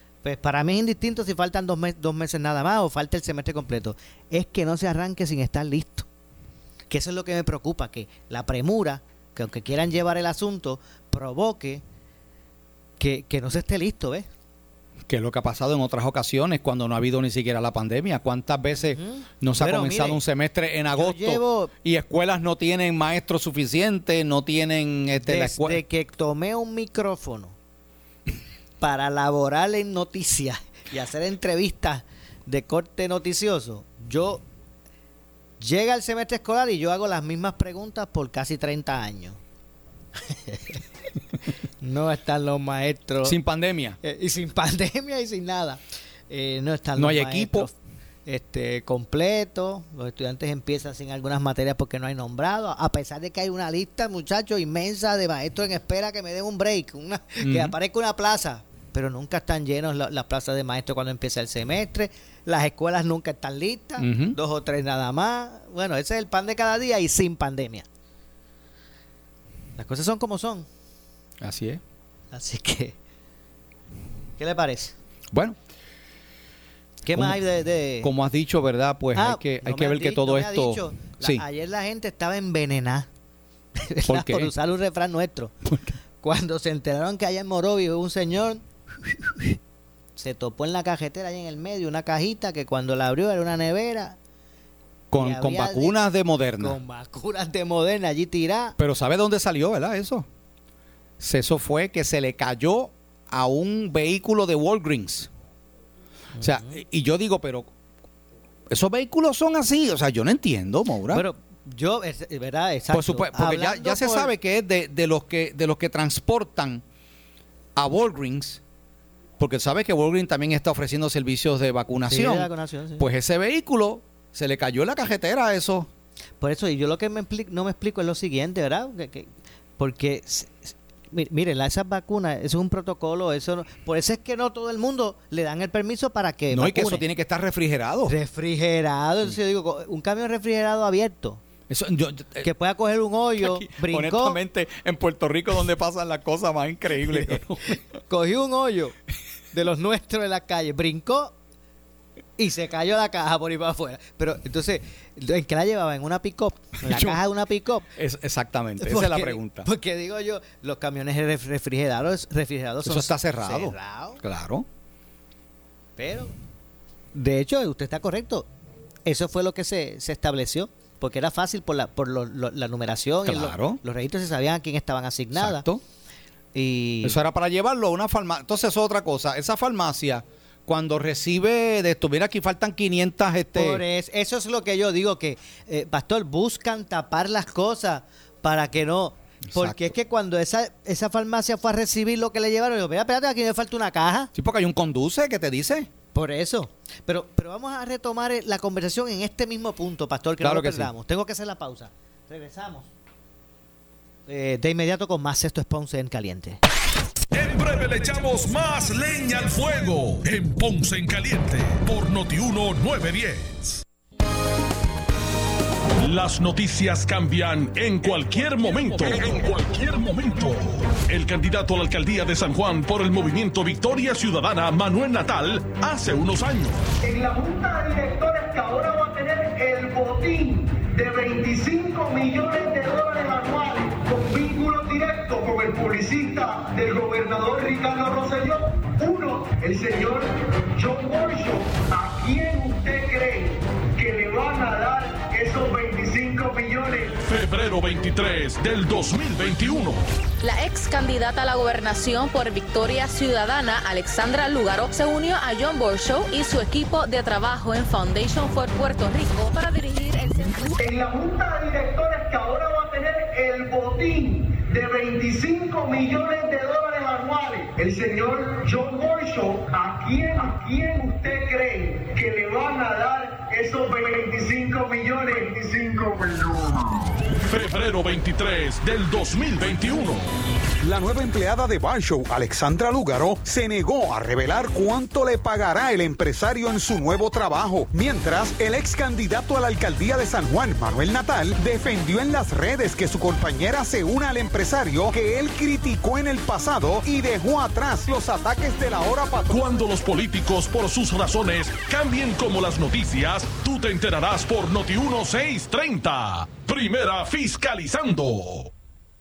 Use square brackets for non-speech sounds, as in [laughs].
Pues para mí es indistinto si faltan dos, dos meses nada más o falta el semestre completo. Es que no se arranque sin estar listo. Que eso es lo que me preocupa, que la premura, que aunque quieran llevar el asunto, provoque que, no se esté listo, ¿ves? que es lo que ha pasado en otras ocasiones cuando no ha habido ni siquiera la pandemia. ¿Cuántas veces no se ha comenzado un semestre en agosto y escuelas no tienen maestros suficientes, no tienen este, la escuela? Desde que tomé un micrófono para laborar en noticias y hacer entrevistas de corte noticioso, yo llega el semestre escolar y yo hago las mismas preguntas por casi 30 años. [laughs] no están los maestros. Sin pandemia. Eh, y sin [laughs] pandemia y sin nada. Eh, no están no hay equipo. Este, completo. Los estudiantes empiezan sin algunas materias porque no hay nombrado. A pesar de que hay una lista, muchachos, inmensa de maestros en espera que me den un break. Una, Que aparezca una plaza. Pero nunca están llenos las plazas de maestros cuando empieza el semestre. Las escuelas nunca están listas. Dos o tres nada más. Bueno, ese es el pan de cada día y sin pandemia. Las cosas son como son. Así es. Así que, ¿qué le parece? Bueno. ¿Qué más hay de, Como has dicho, ¿verdad? Pues hay ah, que, hay que ver que todo esto... sí. ayer la gente estaba envenenada [laughs] ¿Por, por usar un refrán nuestro. Cuando se enteraron que allá en Morovia un señor se topó en la cajetera ahí en el medio una cajita que cuando la abrió era una nevera con, con vacunas de, Moderna. Con vacunas de Moderna allí tirá. Pero ¿sabe dónde salió, verdad? Eso. Eso fue que se le cayó a un vehículo de Walgreens. O sea, y yo digo, pero esos vehículos son así. O sea, yo no entiendo, Maura. Pero yo, ¿verdad? Exacto. Por supuesto, porque ya, se sabe que es de, de, los que, de los que transportan a Walgreens porque sabe que Walgreens también está ofreciendo servicios de vacunación. Pues ese vehículo se le cayó en la cajetera eso. Por eso, y yo lo que me no me explico es lo siguiente, ¿verdad? Que, porque, miren, esas vacunas, eso es un protocolo, eso por eso es que no todo el mundo le dan el permiso para que No, y que eso tiene que estar refrigerado. Refrigerado, entonces yo digo, un camión refrigerado abierto. Eso, eh, que pueda coger un hoyo, brincó. Honestamente, en Puerto Rico donde pasan las cosas más increíbles. [laughs] Cogió un hoyo de los nuestros en la calle, brincó y se cayó la caja por ahí para afuera. Pero entonces, ¿en qué la llevaba? ¿En una pick-up? ¿En la [laughs] caja de una pick-up? Es, exactamente, esa es la pregunta. Porque digo yo, los camiones refrigerados, refrigerados Eso está cerrado. Claro. Pero, de hecho, usted está correcto. Eso fue lo que se, se estableció. Porque era fácil por la, por la numeración. Claro. los registros se sabían a quién estaban asignadas. Exacto. Y... Eso era para llevarlo a una farmacia. Entonces, es otra cosa. Esa farmacia cuando recibe de esto, mira aquí faltan 500 este eso, es lo que yo digo que eh, pastor buscan tapar las cosas para que no porque es que cuando esa esa farmacia fue a recibir lo que le llevaron, yo, mira, espérate, aquí me falta una caja. Sí, porque hay un conduce que te dice. Por eso. Pero pero vamos a retomar eh, la conversación en este mismo punto, pastor, que no lo perdamos. Tengo que hacer la pausa. Regresamos. Eh, de inmediato con más Esto es Ponce en Caliente. En breve le echamos más leña al fuego en Ponce en Caliente por Notiuno 910. Las noticias cambian en cualquier momento. En cualquier momento. El candidato a la alcaldía de San Juan por el movimiento Victoria Ciudadana, Manuel Natal, hace unos años. En la junta de directores que ahora va a tener el botín de 25 millones de dólares anuales con vínculo directo con el publicista del gobernador Ricardo Rosselló. Uno, el señor John Borshow. ¿A quién usted cree que le van a dar esos 25 millones? Febrero 23 del 2021. La ex candidata a la gobernación por Victoria Ciudadana, Alexandra Lugaro, se unió a John Borshow y su equipo de trabajo en Foundation for Puerto Rico para dirigir el centro. En la junta de directores que ahora va a tener el botín de 25 millones de dólares anuales, el señor John Borshow, ¿a quién, ¿a quién usted cree que le van a dar esos 25 millones, 25 millones. Febrero 23 del 2021. La nueva empleada de Barshow, Alexandra Lúgaro, se negó a revelar cuánto le pagará el empresario en su nuevo trabajo, mientras el ex candidato a la alcaldía de San Juan, Manuel Natal, defendió en las redes que su compañera se una al empresario que él criticó en el pasado y dejó atrás los ataques de la hora patrón. Cuando los políticos, por sus razones, cambien como las noticias, tú te enterarás por Noti 1630. Primera fiscalizando.